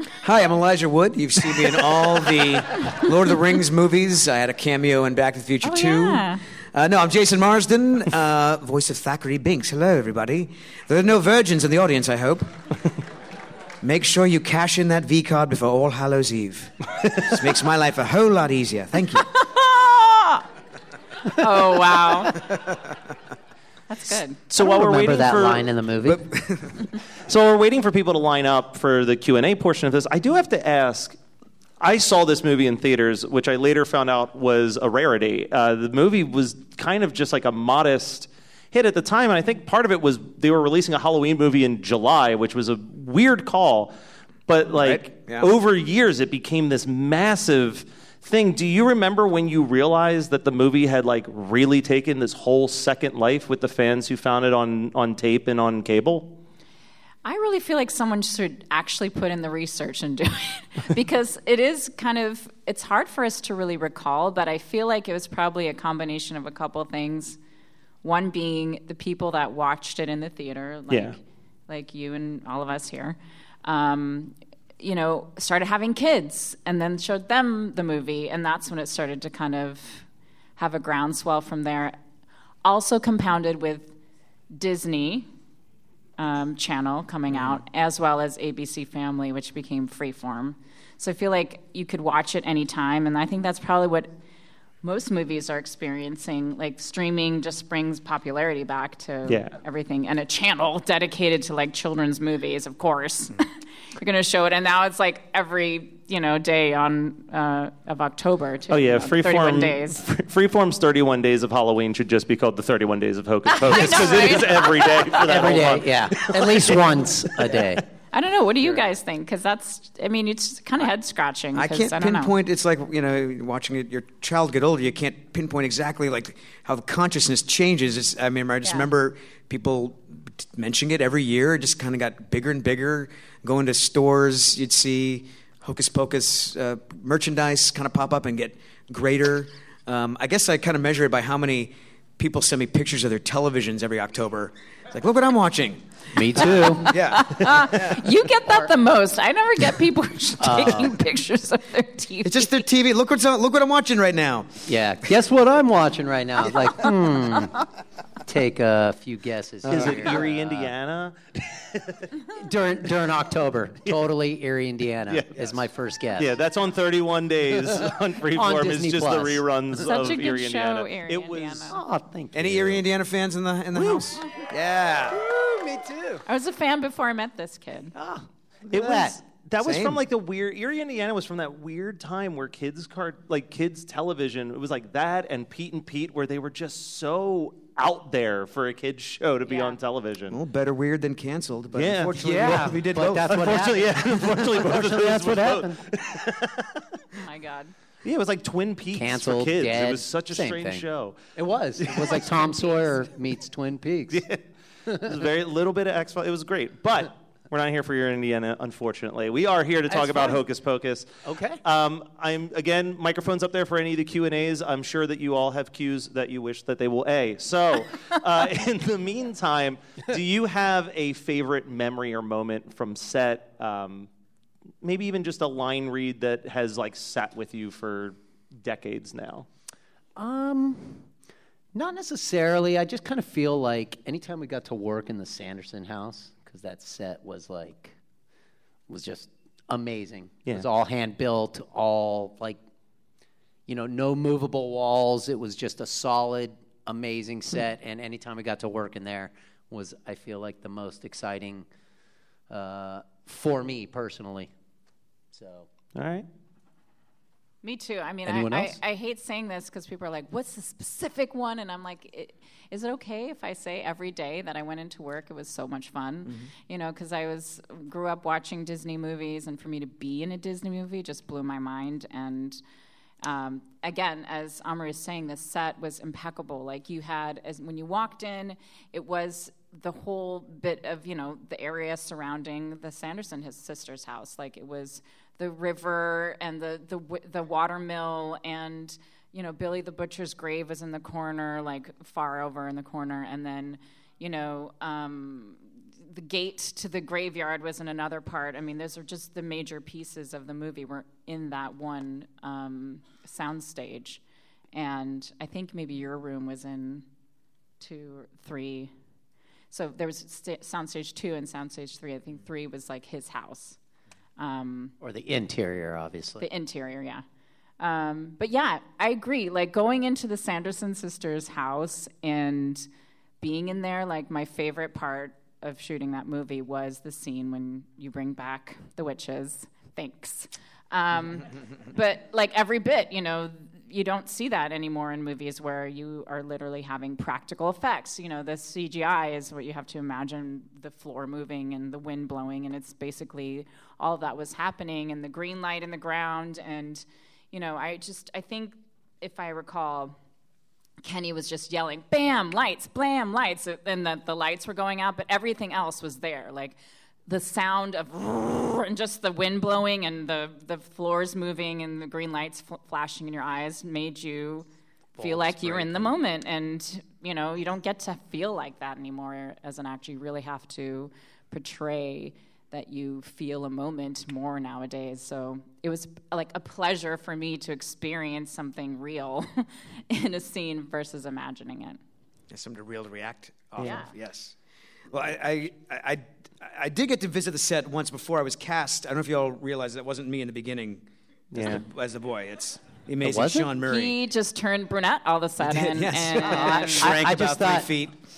Hi, I'm Elijah Wood. You've seen me in all the Lord of the Rings movies. I had a cameo in Back to the Future Oh, 2. yeah. Uh, no, I'm Jason Marsden, uh, voice of Thackeray Binks. Hello, everybody. There are no virgins in the audience, I hope. Make sure you cash in that V card before All Hallows Eve. this makes my life a whole lot easier. Thank you. oh wow, that's good. So while we're remember waiting that for line in the movie. So we're waiting for people to line up for the Q and A portion of this. I do have to ask. I saw this movie in theaters, which I later found out was a rarity. Uh, the movie was kind of just like a modest hit at the time, and I think part of it was they were releasing a Halloween movie in July, which was a weird call. But like yeah. over years, it became this massive thing. Do you remember when you realized that the movie had like really taken this whole second life with the fans who found it on on tape and on cable? I really feel like someone should actually put in the research and do it because it is kind of it's hard for us to really recall, but I feel like it was probably a combination of a couple things. One being the people that watched it in the theater, like Yeah. like you and all of us here, um, you know, started having kids and then showed them the movie, and that's when it started to kind of have a groundswell from there. Also compounded with Disney um, channel coming Mm-hmm. out, as well as ABC Family, which became Freeform. So I feel like you could watch it anytime, and I think that's probably what most movies are experiencing. Like streaming just brings popularity back to Yeah. everything, and a channel dedicated to like children's movies, of course. Hmm. You're going to show it, and now it's like every you know day on uh, of October. Too, Oh yeah, uh, you know, 31 freeform days. Free, freeform's 31 days of Halloween should just be called the 31 days of Hocus Pocus know, because it is right? every day for that Every whole day, month. yeah. At least once a day. I don't know. What do you guys think? Because that's, I mean, it's kind of head scratching. I can't don't know. pinpoint. It's like you know, watching it, your child get older. You can't pinpoint exactly like how the consciousness changes. It's, I mean, I just remember people t- mentioning it every year. It just kind of got bigger and bigger. Going to stores, you'd see hocus pocus uh, merchandise kind of pop up and get greater. Um, I guess I kind of measure it by how many people send me pictures of their televisions every October. It's like, look what I'm watching. Me too. yeah. Uh, you get that the most. I never get people Uh, taking pictures of their teeth. It's just their TV. Look what's on, look what I'm watching right now. Yeah. Guess what I'm watching right now? Like, hmm. Take a few guesses. Is it here. Erie, Indiana? During during October. Totally Erie, Indiana Yeah. is my first guess. Yeah, that's on 31 days on Freeform. Disney it's just Plus. the reruns Such of a good Erie, Indiana. show, Erie, it was Oh, thank Any Erie, Indiana fans in the in the house? Yeah. me too. I was a fan before I met this kid. Ah, at It was that. that was Same. from like the weird Erie, Indiana was from that weird time where kids card like kids television. It was like that and Pete and Pete where they were just so out there for a kids show to be on television. Well, better weird than canceled, but Yeah. unfortunately, Yeah. we did But both. that's what Unfortunately, happened. yeah. Unfortunately, both of Unfortunately, those that's was what both. Oh my God. Yeah, it was like Twin Peaks Canceled, for kids. dead, it was such a same strange thing. show. It was. It was like Tom Sawyer meets Twin Peaks. It was very little bit of X Files. It was great, but we're not here for your Indiana, unfortunately. We are here to talk That's about fine. Hocus Pocus. Okay. Um, I'm again microphones up there for any of the Q and A's. I'm sure that you all have cues that you wish that they will a. So, uh, in the meantime, do you have a favorite memory or moment from set? Um, maybe even just a line read that has like sat with you for decades now. Um, not necessarily. I just kind of feel like anytime we got to work in the Sanderson house, because that set was like, was just amazing. It was Yeah. all hand built, all like, you know, no movable walls. It was just a solid Hmm. amazing set, and anytime we got to work in there was, I feel like, the most exciting uh, for me personally. So All right. Me too. I mean, Anyone I, else? I, I hate saying this because people are like, what's the specific one? And I'm like, "I- is it okay if I say every day that I went into work, it was so much fun? You know, because I was grew up watching Disney movies, and for me to be in a Disney movie just blew my mind. And um, again, as Amr is saying, the set was impeccable. Like you had, as when you walked in, it was the whole bit of you know the area surrounding the Sanderson his sister's house. Like it was the river and the the w- the water mill and you know Billy the butcher's grave was in the corner, like far over in the corner, and then you know. Um, the gate to the graveyard was in another part. I mean, those are just the major pieces of the movie were in that one um, soundstage, and I think maybe your room was in two, or three. So there was st- soundstage two and soundstage three. I think three was like his house. Um, or the interior, obviously. the interior, yeah. Um, but yeah, I agree. Like going into the Sanderson sisters' house and being in there, like my favorite part of shooting that movie was the scene when you bring back the witches. Thanks. Um, but like every bit, you know, you don't see that anymore in movies where you are literally having practical effects. You know, the CGI is what you have to imagine the floor moving and the wind blowing, and it's basically all that was happening, and the green light in the ground. And, you know, I just, I think if I recall, Kenny was just yelling, bam, lights, blam, lights, and the, the lights were going out, but everything else was there. Like the sound of and just the wind blowing and the, the floors moving and the green lights fl- flashing in your eyes made you feel like you were in the moment. And, you know, you don't get to feel like that anymore as an actor. You really have to portray that you feel a moment more nowadays. So it was like a pleasure for me to experience something real in a scene versus imagining it. There's something to real to react off Yeah. of. Yes. Well, I, I, I, I- I did get to visit the set once before I was cast. I don't know if you all realize that wasn't me in the beginning as, Yeah. the, as the boy. It's the amazing wasn't? Sean Murray. He just turned brunette all of a sudden. yes. and, I shrank Oh, I about just three thought- feet.